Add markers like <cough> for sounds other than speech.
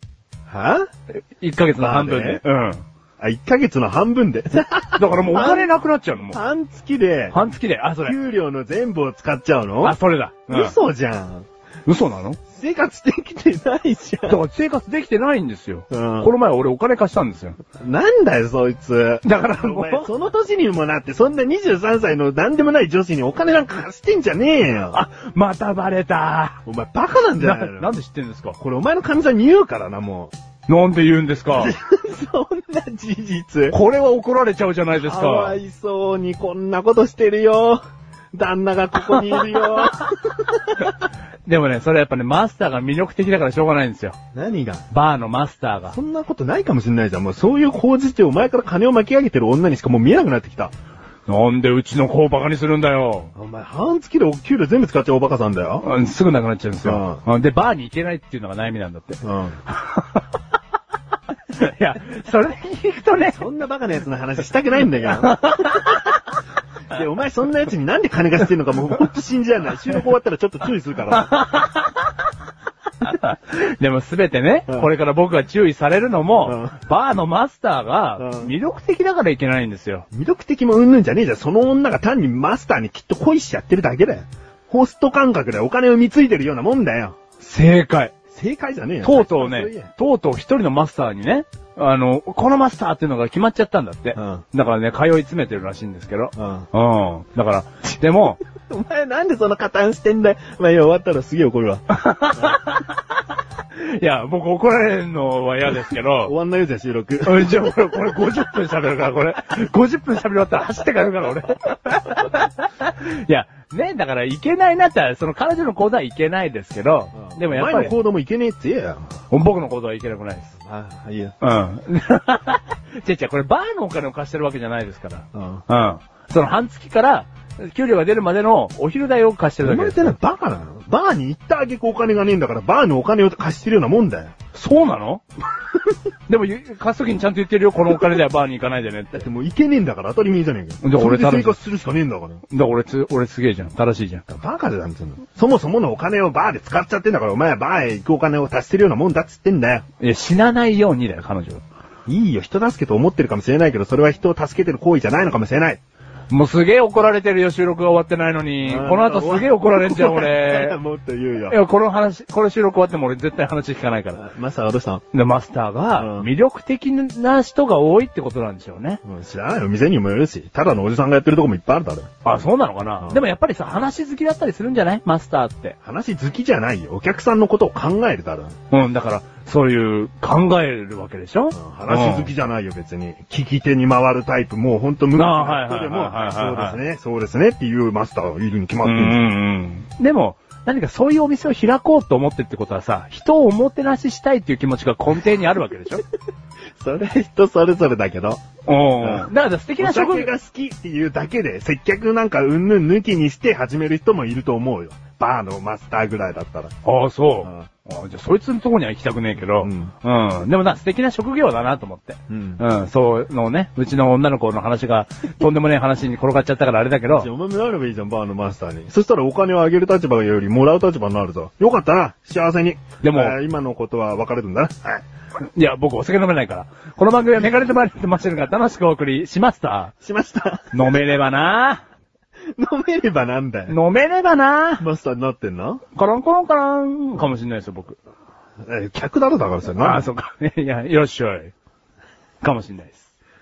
は1ヶ月の半分で。うん。あ、1ヶ月の半分 <laughs> で。だからもうお金なくなっちゃうの、もう。半月で、半月で、あ、それ。給料の全部を使っちゃうのあ、それだ。うん嘘じゃん。嘘なの生活できてないじゃだかん。ら生活できてないんですよ。うんこの前俺お金貸したんですよ。なんだよ、そいつ。だからもお前、う、その年にもなって、そんな23歳の何でもない女子にお金なんか貸してんじゃねえよ。あ、またバレた。お前バカなんじゃなないのなんで知ってんですかこれお前の神さんに言うからな、もなんで言うんですかう。 <laughs> そんな事実。これは怒られちゃうじゃないですかわか。いそうにこんなことしてるよ。旦那がここにいるよ。でもね、それやっぱね、マスターが魅力的だからしょうがないんですよ。 <laughs> 何がバーのマスターが。そんなことないかもしれないじゃん。もうそういう口実でお前から金を巻き上げてる女にしかもう見えなくなってきた。なんでうちの子をバカにするんだよ。お前、半月でお給料全部使っちゃうおバカさんだよ。うんすぐなくなっちゃうんですよ。うんで、バーに行けないっていうのが悩みなんだって。 <laughs> うん。いや、それ聞くとね、そんなバカな奴の話したくないんだ <laughs> よ。で、お前そんな奴になんで金貸してんのかもうほんと信じられない。収録終わったらちょっと注意するから。でもすべてね、うんこれから僕が注意されるのも、うバーのマスターがうん魅力的だからいけないんですよ。魅力的もうんぬんじゃねえじゃん。その女が単にマスターにきっと恋しちゃってるだけだよ。ホスト感覚でお金を貢いでるようなもんだよ。正解。正解じゃねえよ。とうとうそういねや、とうとう一人のマスターにね、あの、このマスターっていうのが決まっちゃったんだって。うんだからね、通い詰めてるらしいんですけど。うん。うん。だから、でも、お前なんでその加担してんだよ。まあ、いや、終わったらすげえ怒るわ。 <laughs> いや、僕怒られるのは嫌ですけ終ど、わんないよじゃん、収 <laughs> 録。うんじゃあこれ、これ50分喋るから、これ。50分喋り終わったら走って帰る <laughs> から、俺。いや、ね、だからいけないなったら、その彼女の講座はいけないですけど、でもやっぱ前りの、行動もいけねえって言えよ。僕の講座はいけなくないです。ああ、いいよ。うん。 <laughs> ちゃちゃ、これバーのお金を貸してるわけじゃないですから。うん。うん。その半月から、給料が出るまでのお昼代を貸してるおだけ前でっす。てな、バカなのバーに行ったあげくお金がねえんだから、バーにお金を貸してるようなもんだよ。そうなの <laughs> でも、ゆ貸すときにちゃんと言ってるよ、このお金ではバーに行かないでねって。だっだてもう行けねえんだから当たり前じゃねえかよ。じゃあそれ俺で生頼む活するしかねえんだから。から俺つ、俺すげえじゃん。正しいじゃん。バカじゃん、その。そもそものお金をバーで使っちゃってんだから、お前はバーへ行くお金を足してるようなもんだっつってんだよ。いや、死なないようにだよ、彼女。いいよ、人助けと思ってるかもしれないけど、それは人を助けてる行為じゃないのかもしれない。。もうすげえ怒られてるよ、収録が終わってないのに。この後すげえ怒られんじゃん、俺 <laughs> もっと言ういよ。や、この話、この収録終わっても俺絶対話聞かないから。マサはどうしたので、マスターがうん魅力的な人が多いってことなんでしょうね。うん知らないよ、店にもよるし、ただのおじさんがやってるとこもいっぱいあるだろ。あ、そうなのかな、うんでもやっぱりさ、話好きだったりするんじゃないマスターって。話好きじゃないよ。お客さんのことを考えるだろ。うん、だから、そういう、考えるわけでしょ、話好きじゃないよ、別に。聞き手に回るタイプ、もうほんと無理あなー人ではいはいはいはも、そいはいうですね、そうですねっていうマスターがいるに決まうっんてるじゃん。うんうん。でも、何かそういうお店を開こうと思ってってことはさ、人をおもてなししたいっていう気持ちが根底にあるわけ <laughs> でしょそれ人それぞれだけど。うん。だから素敵おな職酒業、が好きっていうだけで、接客なんかうんぬん抜きにして始める人もいると思うよ。バーのマスターぐらいだったら。ああ、そう。うんああじゃあ、そいつのとこには行きたくねえけど。ううんん。でもな、素敵な職業だなと思って。うんうん、そうのね、うちの女の子の話が、とんでもねえ話に転がっちゃったからあれだけ <laughs> どじゃ。あお前もなればいいじゃん、バーのマスターに。そしたらお金をあげる立場よりもらう立場になるぞ。よかったな、幸せに。でもえー今のことは別れるんだな。はい。いや、僕お酒飲めないから。この番組はメガネとマリとマシュルが楽しくお送りしました。しました。飲めればな <laughs> 飲めればなんだよ。飲めればなマスターになってんなコロンコロンコロンかもしれないですよ、僕。えー、客だろだからさ、あなあ、そうか。いや、よっしゃい。かもしれないです。